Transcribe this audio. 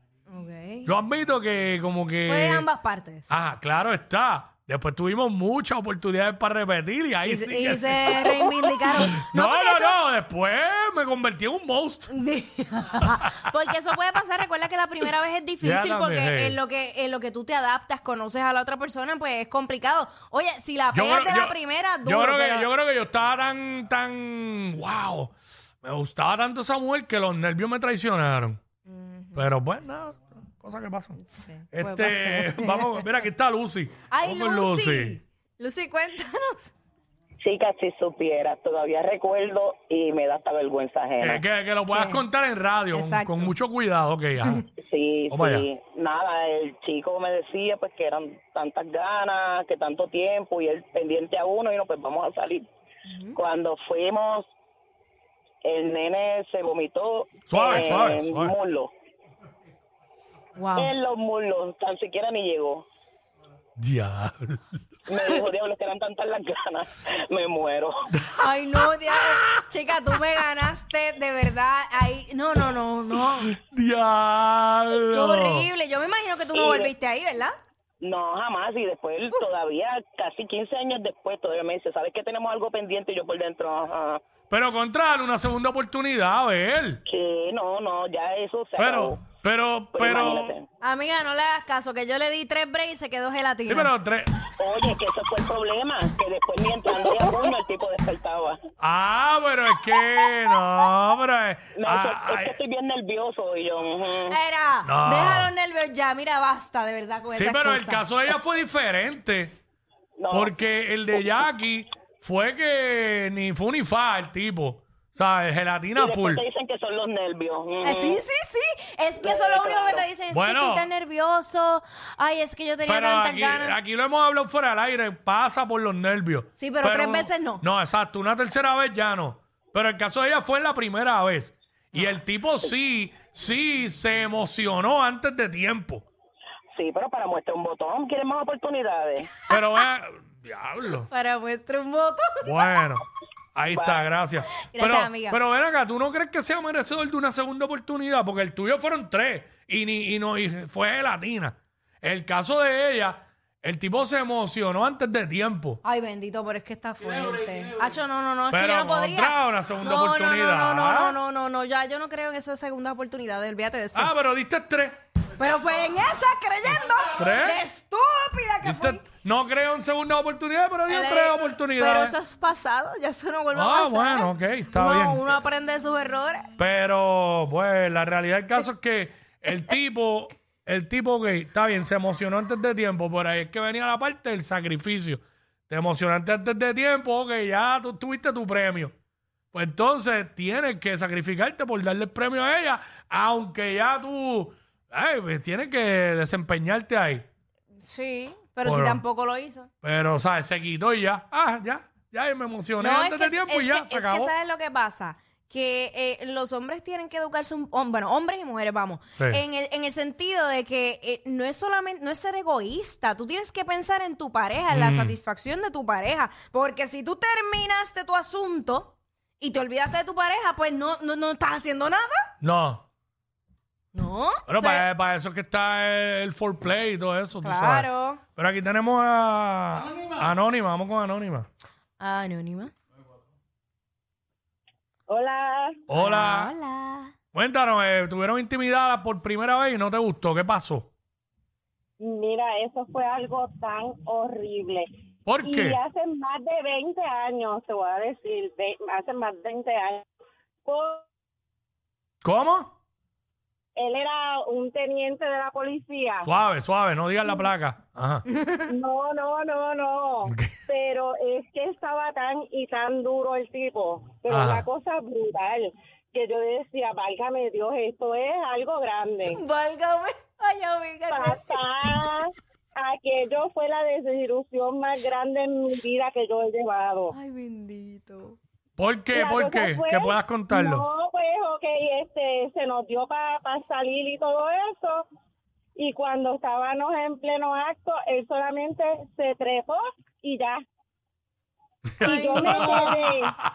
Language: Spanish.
Ok. Yo admito que como que... Fue de ambas partes. Ah, claro está. Después tuvimos muchas oportunidades para repetir y ahí y sí y que sí. se reivindicaron. No, no, porque no, eso- después me convertí en un most. porque eso puede pasar. Recuerda que la primera vez es difícil Ya también, porque hey. en lo que en lo que tú te adaptas, conoces a la otra persona, pues es complicado. Oye, si la pegas de la primera, duro, yo creo que, pero- yo creo que yo estaba tan, tan, wow, me gustaba tanto esa mujer que los nervios me traicionaron. Pero pues nada, cosas que pasan. Sí, pues puede Este, pasar. vamos, mira, aquí está Lucy. Ay, Vamos con Lucy. Lucy. cuéntanos. Chicas, si supieras, todavía recuerdo y me da hasta vergüenza ajena. Eh, que, que lo puedas Sí. contar en radio, con, Exacto. con mucho cuidado. Ok, ajá. Sí, Vamos sí. Nada, el chico me decía pues que eran tantas ganas, que tanto tiempo y él pendiente a uno y no, pues vamos a salir. Cuando fuimos, el nene se vomitó Suave, en suave, suave. muslo. Wow. Ah. En los muslos, tan siquiera ni llegó. Diablo. Me dijo, diablo, que eran tantas las ganas. Me muero. Ay, no, diablo. Chica, tú me ganaste de verdad. Ahí, no, no, no, no. Oh. Qué Diablo. horrible. Yo me imagino que tú no volviste ahí, ¿verdad? No, jamás. Y después, él todavía, casi 15 años después, todavía me dice, ¿sabes que tenemos algo pendiente? Y yo por dentro, ajá. Pero contrale una segunda oportunidad, a ver. Que no, no, ya eso se Pero, acabó. pero, Pues pero. imagínate. Amiga, no le hagas caso, que yo le di tres breaks y se quedó gelatina. Sí, pero tres. Oye, que ese fue el problema. Que después, mientras andaba a puño, el tipo despertaba. Ah, pero es que no, pero. eh, Me dice, ah, es ah, que estoy bien nervioso. Y yo, ujú. Era, No. déjalo nervios ya, mira, basta, de verdad, con sí, esas pero el cosas. caso de ella fue diferente. no. Porque el de Jackie fue que ni fue ni fa el tipo. O sea, Y gelatina full. después te dicen que son los nervios. ujú. Eh, sí, sí, sí. Es que eso es lo único que te dicen. Es Bueno. que estoy tan nervioso. Ay, es que yo tenía Pero tantas aquí, ganas. aquí lo hemos hablado fuera del aire, pasa por los nervios. Sí, pero tres veces no. No, exacto, una tercera vez ya no. Pero el caso de ella fue la primera vez. Y el tipo sí, sí se emocionó antes de tiempo. Sí, pero para muestra un botón, ¿quieren más oportunidades? Pero vea, diablo. Para muestra un voto. Bueno, ahí está, gracias. pero, amiga. Pero ven acá, ¿tú no crees que sea merecedor de una segunda oportunidad? Porque el tuyo fueron tres y, ni, y, no, y fue gelatina. El caso de ella, el tipo se emocionó antes de tiempo. Ay, bendito, pero es que está fuerte. Hacho, no, no, no, es que Pero yo no podría. contra una segunda no, oportunidad. No, no, no, no, no, no, no, ya yo no creo en eso de segunda oportunidad, olvídate de eso. Ah, pero diste tres. pero fue en esa creyendo. ¿Tres? de Estúpida que fue. Diste- no creo en segunda oportunidad, pero dio tres oportunidades. Pero eso es pasado, ya eso no vuelve a Ah, pasar. bueno, ok, está Uno- bien. Uno aprende de sus errores. Pero, pues, la realidad del caso es que el tipo, el tipo que está bien, se emocionó antes de tiempo, por ahí es que venía la parte del sacrificio. Te emocionaste antes de tiempo, que ya tú tuviste tu premio. Pues entonces tienes que sacrificarte por darle el premio a ella, aunque ya tú, ay, pues, tienes que desempeñarte ahí. Sí, pero si Bueno. tampoco lo hizo. Pero, ¿sabes? Se quitó y ya, ah, ya, ya, y me emocioné No, antes de tiempo es y ya, que- se es que acabó. ¿sabes lo que pasa? Que eh, los hombres tienen que educarse, un, hom- bueno, hombres y mujeres, vamos, Sí. en, el, en el sentido de que eh, no es solamente, no es ser egoísta, tú tienes que pensar en tu pareja, en la Mm. satisfacción de tu pareja, porque si tú terminaste tu asunto y te olvidaste de tu pareja, pues no, no, no estás haciendo nada, No, ¿no? pero O sea, para, para eso es que está el foreplay y todo pues, eso, tú sabes. claro. Pero aquí tenemos a Anónima, vamos con Anónima. Anónima. Hola. Hola. Hola. Cuéntanos, eh, tuvieron intimidad por primera vez y no te gustó, ¿qué pasó? Mira, eso fue algo tan horrible. ¿Por Y qué? hace más de 20 años, te voy a decir, ve- hace más de 20 años. pues, Por- ¿Cómo? Él era un teniente de la policía. Suave, suave, no digas la placa. Ajá. No, no, no, no. Ok. Pero es que estaba tan y tan duro el tipo. Pero Ajá. una cosa brutal que yo decía, válgame Dios, esto es algo grande. Válgame. Ay, amiga. Papá, aquello fue la desilusión más grande en mi vida que yo he llevado. Ay, bendito. ¿Por qué? La ¿Por cosa qué? fue- Que puedas contarlo. pues, No, pues, ok, este, se nos dio para salir y todo eso. Y cuando estábamos en pleno acto, él solamente se trepó y ya. Y yo me quedé.